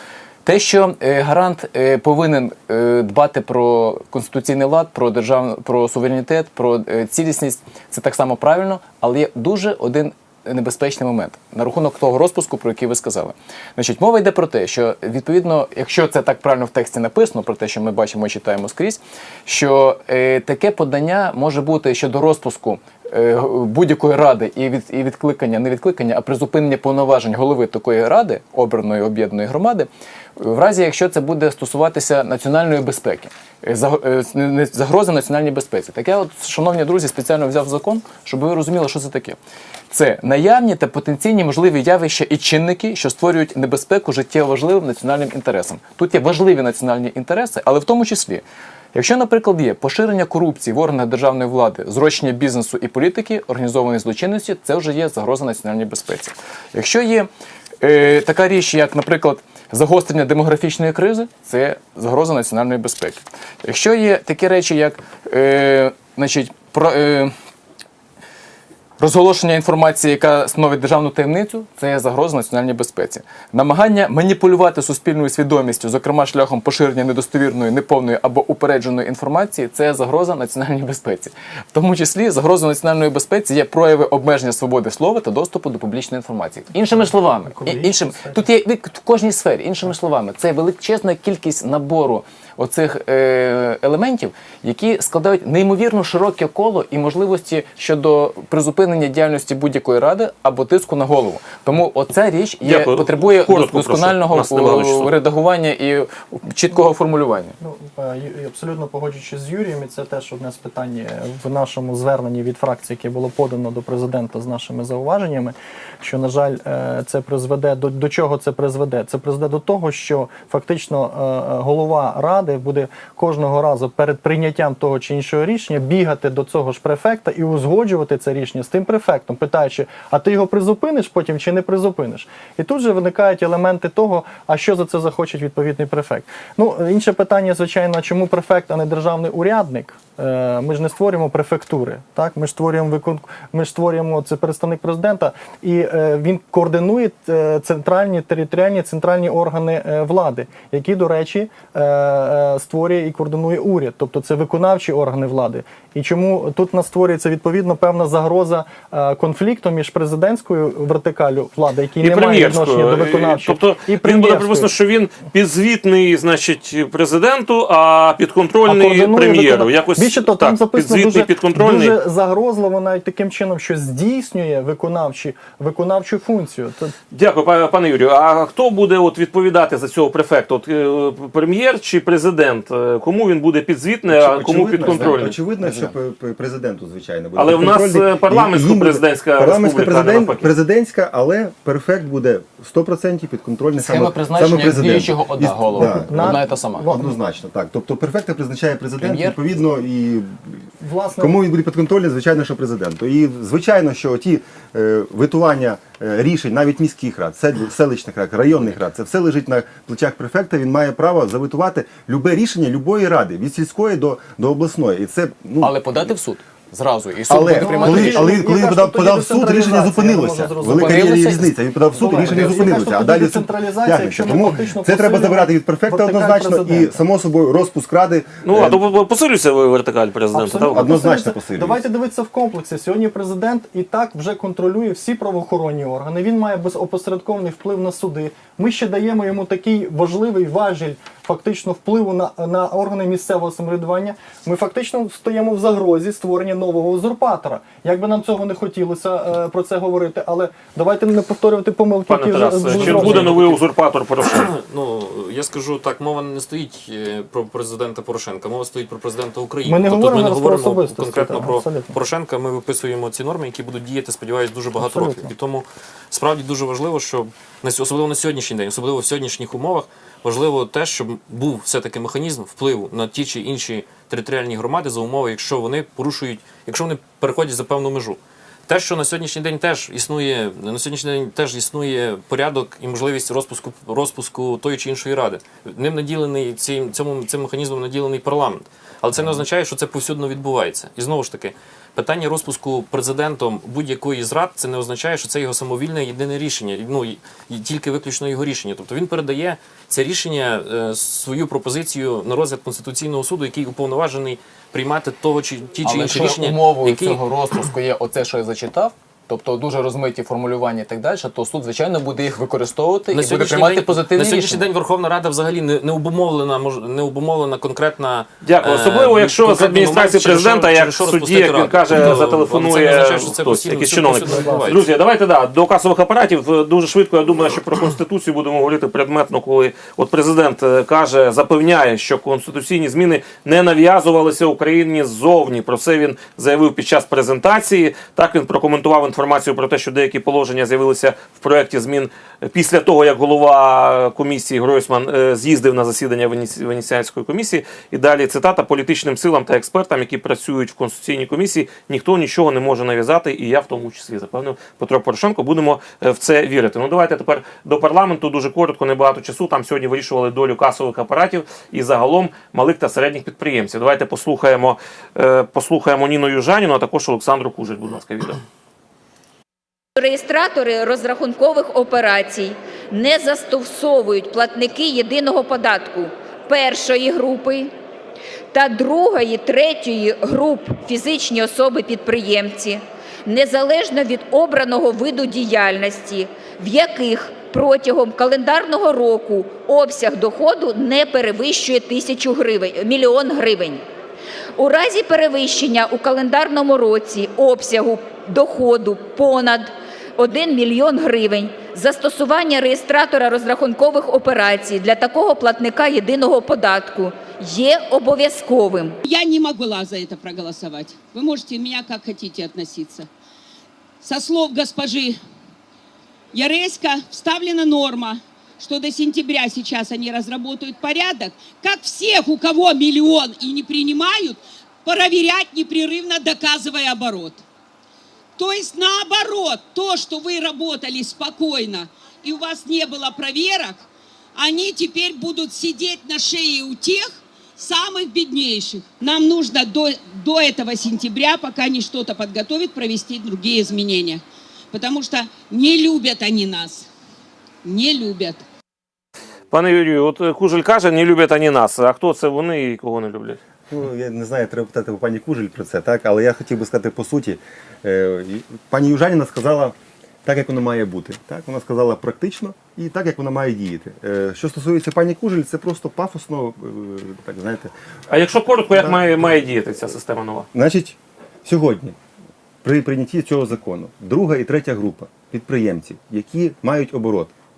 Те, що е, гарант е, повинен е, дбати про конституційний лад, про державну про суверенітет, про цілісність, це так само правильно, але є дуже один небезпечний момент на рахунок того розпуску, про який ви сказали. Значить, мова йде про те, що відповідно, якщо це так правильно в тексті написано, про те, що ми бачимо і читаємо скрізь, що е, таке подання може бути щодо розпуску е, будь-якої ради і від і відкликання, не відкликання, а призупинення повноважень голови такої ради, обраної об'єднаної громади, в разі якщо це буде стосуватися національної безпеки, е, е, загрози національній безпеці. Так я, от, шановні друзі, спеціально взяв закон, щоб ви розуміли, що це таке. Це наявні та потенційні можливі явища і чинники, що створюють небезпеку життєво важливим національним інтересам. Тут є важливі національні інтереси, але в тому числі. Якщо, наприклад, є поширення корупції в органах державної влади, зрощення бізнесу і політики, організованої злочинності, це вже є загроза національній безпеці. Якщо є е, така річ, як, наприклад, загострення демографічної кризи, це загроза національної безпеки. Якщо є такі речі, як е, значить, про, е, Розголошення інформації, яка становить державну таємницю, це є загроза національній безпеці. Намагання маніпулювати суспільною свідомістю, зокрема шляхом поширення недостовірної, неповної або упередженої інформації, це є загроза національній безпеці. В тому числі загроза національної безпеці є прояви обмеження свободи слова та доступу до публічної інформації. Іншими словами, іншим тут є в кожній сфері. Іншими словами, це величезна кількість набору оцих е, елементів, які складають неймовірно широке коло і можливості щодо призупинення діяльності будь-якої ради або тиску на голову. Тому оця річ є Дякую. потребує Коротко досконального редагування і чіткого формулювання. Ну, е, абсолютно погоджуючись з Юрієм, і це теж одне з питань е, в нашому зверненні від фракції, яке було подано до президента з нашими зауваженнями. Що, на жаль, це призведе до, до чого це призведе? Це призведе до того, що фактично голова ради буде кожного разу перед прийняттям того чи іншого рішення бігати до цього ж префекта і узгоджувати це рішення з тим префектом, питаючи, а ти його призупиниш потім чи не призупиниш? І тут же виникають елементи того, а що за це захоче відповідний префект. Ну, інше питання, звичайно, чому префект, а не державний урядник? Е, Ми ж не створюємо префектури, так ми ж створюємо викон... ми ж створюємо це представник президента, і е, він координує е, центральні територіальні центральні органи влади, які, до речі, створює і координує уряд, тобто це виконавчі органи влади. І чому тут нас створюється відповідно певна загроза е, конфлікту між президентською вертикалю влади, який І не має відношення до виконавчої, Тобто і він буде приписано, що він підзвітний, значить, президенту, а підконтрольний координує прем'єру. виконав- Якось Більше того, там записано дуже, підконтрольний. дуже загрозливо навіть таким чином, що здійснює виконавчі, виконавчу функцію. То Дякую, пане Юрію. А хто буде от відповідати за цього префекта? От е, прем'єр чи президент? Е, Кому він буде підзвітний, а кому Очевидно, підконтрольний? Очевидно, що президенту, звичайно, буде Але в нас, е, парламентсько-президентська парламентсько президентська, але перфект буде 100% підконтрольний Схема саме, призначення саме президенту. діючого ОДА І- голови. да, На- Одна і та сама. Однозначно, так. Тобто перфекта призначає президент, Прем'єр? відповідно, і власне кому він буде підконтрольний, звичайно, що президенту. І звичайно, що ті е, витування е, рішень, навіть міських рад, сел- селищних рад, районних рад, це все лежить на плечах префекта. Він має право завитувати любе рішення любої ради, від сільської до, до обласної. І це ну Але подати в суд зразу. І суд але буде приймати коли, рішення. але коли ж подав, подав в суд, рішення зупинилося. Велика є Зупинилося? різниця. Він подав в суд, Добре, рішення зупинилося. А далі суд децентралізація, тягнеться. якщо ми Тому фактично це треба посилюємо забирати від префекта вертикаль однозначно і президента. само собою розпуск ради. Ну, е, а то посилюється вертикаль президента. Абсолютно так? Однозначно посилюється. посилюється. Давайте дивитися в комплексі. Сьогодні президент і так вже контролює всі правоохоронні органи. Він має безопосередкований вплив на суди. Ми ще даємо йому такий важливий важіль фактично впливу на, на органи місцевого самоврядування. Ми фактично стоїмо в загрозі створення нового узурпатора. Як би нам цього не хотілося е, про це говорити, але давайте не повторювати помилки, Пане які Тарас, чи зроблені. буде новий узурпатор Порошенка? Ну я скажу так, мова не стоїть е, про президента Порошенка, мова стоїть про президента України. Ми не тобто говоримо ми не зараз про говоримо особистості, конкретно так, про абсолютно. Порошенка. Ми виписуємо ці норми, які будуть діяти, сподіваюся, дуже багато Абсолютно. років. І тому справді дуже важливо, щоб на сь- особливо на сьогоднішній день, особливо в сьогоднішніх умовах, важливо те, щоб був все-таки механізм впливу на ті чи інші територіальні громади за умови, якщо вони порушують, якщо вони переходять за певну межу. Те, що на сьогоднішній день теж існує, на сьогоднішній день теж існує порядок і можливість розпуску розпуску тої чи іншої ради. Ним наділений цим, цьому цим механізмом наділений парламент. Але це не означає, що це повсюдно відбувається. І знову ж таки, питання розпуску президентом будь-якої з рад це не означає, що це його самовільне єдине рішення. Ну і тільки виключно його рішення. Тобто він передає це рішення е, свою пропозицію на розгляд конституційного суду, який уповноважений приймати того чи ті чи інші рішення, умовою які цього розпуску є оце, що я зачитав, тобто дуже розмиті формулювання і так далі, то суд, звичайно, буде їх використовувати і буде приймати день- позитивні на сьогоднішній рішення. день Верховна Рада взагалі не, не обумовлена, мож, не обумовлена конкретна. Дякую. е, Особливо, якщо з адміністрації момент, через президента, як через судді, як він каже, Тобто, зателефонує якийсь чиновник. Друзі, давайте да, до касових апаратів е, дуже швидко. Я думаю, що про конституцію будемо говорити предметно, коли от президент е, каже, запевняє, що конституційні зміни не нав'язувалися Україні ззовні. Про це він заявив під час презентації. Так він прокоментував інформацію про те, що деякі положення з'явилися в проєкті змін після того, як голова комісії Гройсман е, з'їздив на засідання Венеці- Венеціанської комісії. І далі цитата політичним силам та експертам, які працюють в конституційній комісії, ніхто нічого не може нав'язати, і я в тому числі запевнив Петро Порошенко. Будемо е, в це вірити. Ну давайте тепер до парламенту дуже коротко, небагато часу. Там сьогодні вирішували долю касових апаратів і загалом малих та середніх підприємців. Давайте послухаємо, е, послухаємо Ніну Южаніну, а також Олександру Кужель. Будь ласка, відео. Реєстратори розрахункових операцій не застосовують платники єдиного податку першої групи та другої, третьої груп фізичні особи-підприємці, незалежно від обраного виду діяльності, в яких протягом календарного року обсяг доходу не перевищує тисячу гривень, мільйон гривень. У разі перевищення у календарному році обсягу доходу понад 1 мільйон гривень застосування реєстратора розрахункових операцій для такого платника єдиного податку є обов'язковим. Я не могла за це проголосувати. Ви можете мене як хочете відноситися. Со слов госпожи Яреська вставлена норма, что до сентября сейчас они разработают порядок, как всех, у кого миллион и не принимают, проверять непрерывно, доказывая оборот. То есть наоборот, то, что вы работали спокойно и у вас не было проверок, они теперь будут сидеть на шее у тех самых беднейших. Нам нужно до, до этого сентября, пока они что-то подготовят, провести другие изменения. Потому что не любят они нас. Не любят. Пане Юрію, от Кужель каже, не люблять ані нас. А хто це вони і кого не люблять? Ну, я не знаю, треба питати у пані Кужель про це, так? але я хотів би сказати по суті. Е, пані Южаніна сказала так, як воно має бути. Так? Вона сказала практично і так, як вона має діяти. Е, що стосується пані Кужель, це просто пафосно, е, так знаєте. А якщо коротко, як має, має діяти ця система нова? Значить, сьогодні, при прийнятті цього закону, друга і третя група підприємців, які мають оборот,